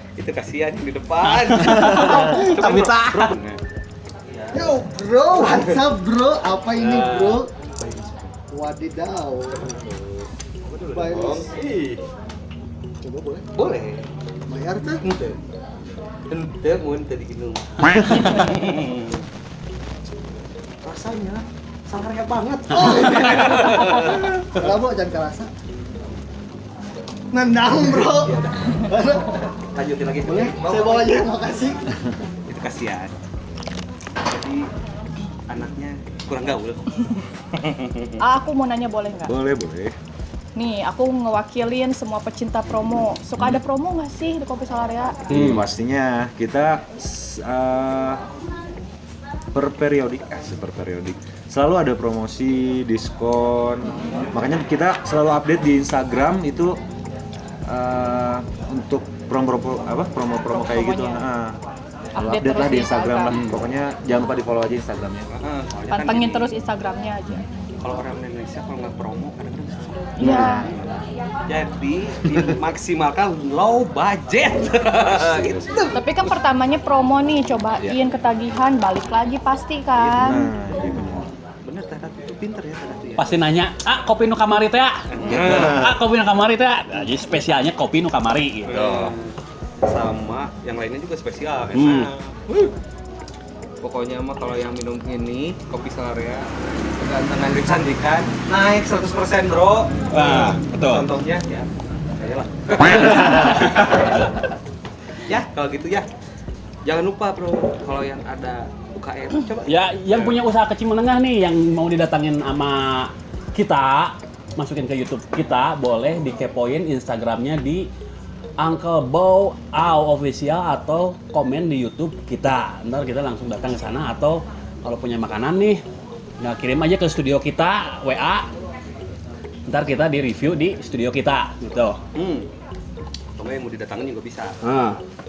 Itu kasihan yang di depan. Tapi tak. Yo bro, what's up bro? Apa ini bro? Wadidaw. Virus. Coba boleh? Boleh. Bayar tuh? Ente. Ente mau ente di gedung. Rasanya sangarnya banget. Oh. Lama jangan kerasa. Nendang bro. Lanjutin lagi. boleh? Bawa, Saya bawa bawa. aja, makasih. Itu kasihan. Jadi anaknya kurang gaul. Ah, aku mau nanya boleh nggak? Boleh, boleh. Nih, aku ngewakilin semua pecinta promo. Suka ada promo nggak sih di Kopi Salaria? Hmm, pastinya kita s- eh, per periodik, eh per periodik selalu ada promosi, diskon. Makanya kita selalu update di Instagram itu eh, untuk promo-promo apa promo-promo kayak gitu. Promonya. Nah, Update update lah terus di di Instagram lah. Instagram. Pokoknya jangan lupa di follow aja Instagramnya. Heeh, soalnya kan Pantengin gini, terus Instagramnya aja. Kalau orang Indonesia kalau nggak promo kadang-kadang susah. Iya. Jadi dimaksimalkan low budget. Gitu. Iya. Tapi kan pertamanya promo nih, cobain ketagihan, balik lagi pasti kan. Nah, iya benar. Bener Tadat itu pinter ya Tadat itu ya. Pasti nanya, ah kopi nu kamari teh, ah. ah kopi nu kamari teh. Nah, Jadi spesialnya kopi nu kamari gitu. Eh, Sama yang lainnya juga spesial. Enak. Hmm. Wuh. Pokoknya mah kalau yang minum ini kopi Salaria kegantengan kecantikan kan, naik 100% bro. Nah, betul. Contohnya ya. Ayolah. ya kalau gitu ya. Jangan lupa bro kalau yang ada UKM coba. Ya, yang punya usaha kecil menengah nih yang mau didatangin sama kita, masukin ke YouTube kita, boleh dikepoin Instagramnya di Uncle Bow Au Official atau komen di YouTube kita. Ntar kita langsung datang ke sana atau kalau punya makanan nih, nah kirim aja ke studio kita WA. Ntar kita di review di studio kita gitu. Hmm. Atau yang mau didatangin juga bisa. Ah.